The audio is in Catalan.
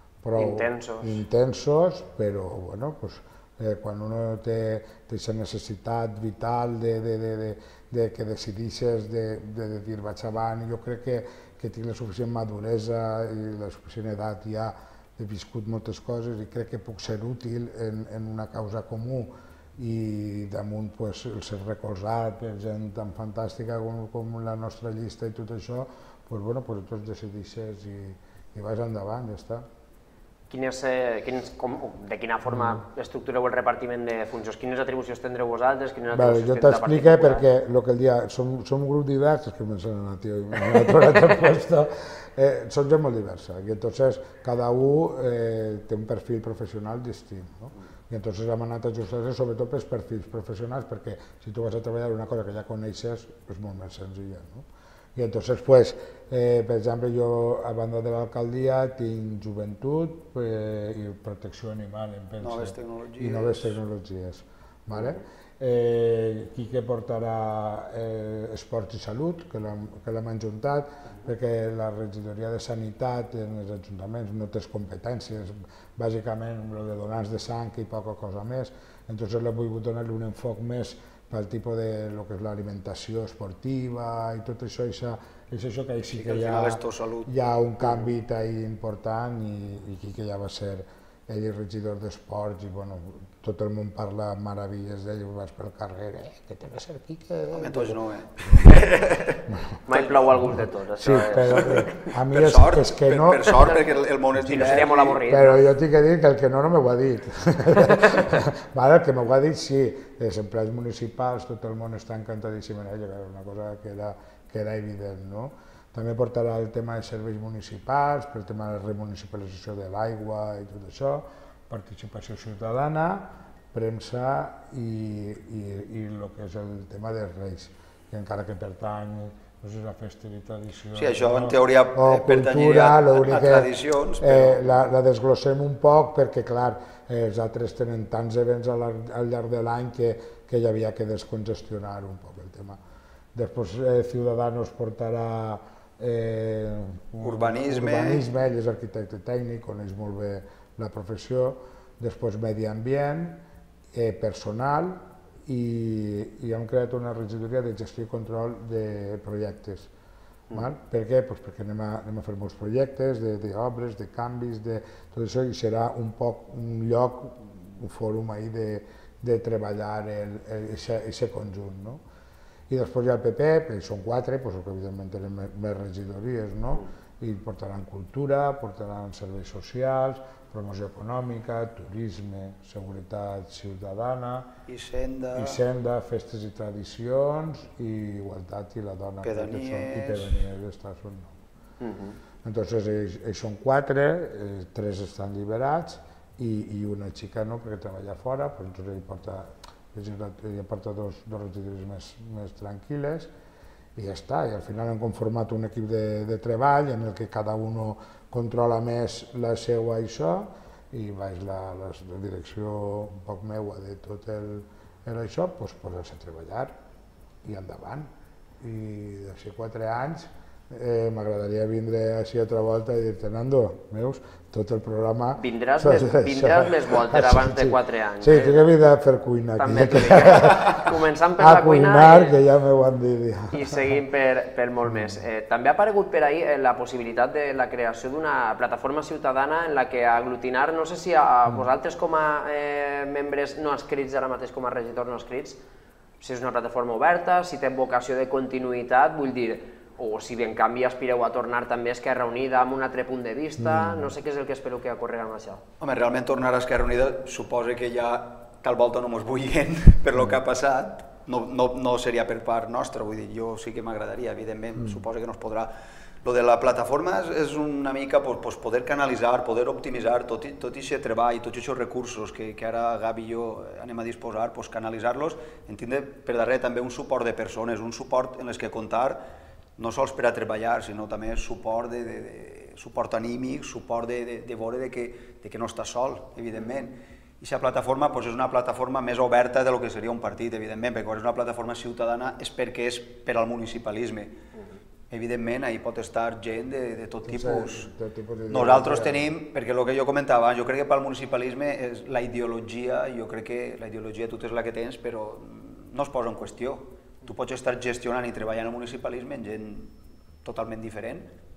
Prou Intensos. intensos, però bueno, pues, eh, quan uno té aquesta necessitat vital de, de, de, de, de que decidixes de, de, de dir vaig avant, jo crec que, que tinc la suficient maduresa i la suficient edat ja, he viscut moltes coses i crec que puc ser útil en, en una causa comú i damunt pues, el ser recolzat per gent tan fantàstica com, com la nostra llista i tot això, pues, bueno, pues, tu decidixes i, i vas endavant, ja està. Quines, eh, quins, com, de quina forma Mm. estructureu el repartiment de funcions? Quines atribucions tindreu vosaltres? Quines Vale, atribucions jo tindrà el t'explico perquè lo que el dia, som, som un grup divers, és que me sona tio, me ha aturat el puesto, eh, som gent molt diversa i entonces cada un eh, té un perfil professional distint. No? I entonces hem anat ajustant sobretot pels perfils professionals perquè si tu vas a treballar una cosa que ja coneixes és molt més senzilla. No? I entonces, pues, eh, per exemple, jo a banda de l'alcaldia tinc joventut eh, i protecció animal, em penso. Noves tecnologies. I noves tecnologies. Vale? Eh, Quique portarà eh, esports i salut, que l'hem que l'hem ajuntat, perquè la regidoria de sanitat en els ajuntaments no té competències, bàsicament el de donants de sang i poca cosa més, entonces l'hem volgut donar-li un enfoc més pel tipus de lo que és l'alimentació esportiva i tot això, això, és això que sí, Sí, que que hi ha, hi ha un canvi important i, i Quique ja va ser ell és regidor d'esports i bueno, tot el món parla meravilles d'ell, vas pel carrer, eh, que té que ser Quique. Home, tots no, eh? Mai plou algú de tots, Sí, això és... però eh, a mi Per és, sort, és que per, no... per sort, perquè el, el món és divers. seria molt avorrit. Però jo tinc que dir que el que no, no m'ho ha dit. vale, el que m'ho ha dit, sí, els empleats municipals, tot el món està encantadíssim en ella, una cosa que era, que era evident, no? També portarà el tema de serveis municipals, per el tema de remunicipalització de l'aigua i tot això, participació ciutadana, premsa i, i, i el que és el tema dels reis, que encara que pertany doncs, a la festa i tradició. Sí, això en teoria o eh, pertanyeria cultura, a- a tradicions, eh, però- la, la desglossem un poc perquè, clar, eh, els altres tenen tants events al, al llarg de l'any que, que hi havia que descongestionar un poc el tema. Després eh, Ciudadanos portarà eh, Urbanisme. urbanisme, ell és arquitecte tècnic, coneix molt bé la professió, després medi ambient, eh, personal i, i hem creat una regidoria de gestió i control de projectes. Val? Per què? Pues perquè anem a, anem a fer molts projectes d'obres, de, de canvis, de tot això, i serà un poc un lloc, un fòrum ahí de, de treballar aquest conjunt. No? I després hi ha el PP, que són quatre, pues, que evidentment tenen més, regidories, no? I portaran cultura, portaran serveis socials, promoció econòmica, turisme, seguretat ciutadana, Hisenda, Hisenda, festes i tradicions, i igualtat i la dona. que són- I Pedanies. pedanies, estas són nou. Mhm. Entonces ells, ells són quatre, eh, tres estan liberats i, i una xica no, perquè treballa fora, però entonces ell porta, ella porta dos, dos més, més tranquil·les i ja està, i al final hem conformat un equip de, de treball en el que cada un controla més la seva això i baix la, la, la direcció un poc meua de tot el, el això, doncs posar-se a treballar i endavant. I d'ací quatre anys eh, m'agradaria vindre així altra volta i dir-te, Nando, veus, tot el programa... Vindràs saps més- això?" vindràs més voltes abans de quatre anys, Sí, eh? tinc que vindre a fer cuina. També que, t'ho dic. Començant per a la cuina cuinar, i- que ja m'ho han dit. Ja. i seguim per, per molt més. Eh, també ha aparegut per ahir eh, la possibilitat de la creació d'una plataforma ciutadana en la que aglutinar, no sé si a, a vosaltres com a eh, membres no escrits ara mateix, com a regidors no escrits, si és una plataforma oberta, si té vocació de continuïtat, vull dir, o si en canvi aspireu a tornar també a Esquerra Unida amb un altre punt de vista, no sé què és el que espereu que ocorrerà amb això. Home, realment tornar a Esquerra Unida suposa que ja tal volta no mos bullien per lo que ha passat, no, no, no seria per part nostra, vull dir, jo sí que m'agradaria, evidentment, mm. suposa que no es podrà. Lo de la plataforma és, és una mica pues, pues, poder canalitzar, poder optimitzar tot, i- tot aquest treball, tots aquests recursos que, que ara Gavi i jo anem a disposar, pues, canalitzar-los, en tindre per darrere també un suport de persones, un suport en les que comptar no sols per a treballar, sinó també suport, de, de, de, suport anímic, suport de, de, de veure de que, de que no està sol, evidentment. I aquesta plataforma pues, és una plataforma més oberta de lo que seria un partit, evidentment, perquè quan és una plataforma ciutadana és perquè és per al municipalisme. Evidentment, ahí pot estar gent de, de tot tipus. tot tipus d'ideologia. Nosaltres tenim, perquè el que jo comentava, jo crec que pel municipalisme és la ideologia, jo crec que la ideologia tu tens la que tens, però no es posa en qüestió. Tu pots estar gestionant i treballant al municipalisme amb gent totalment diferent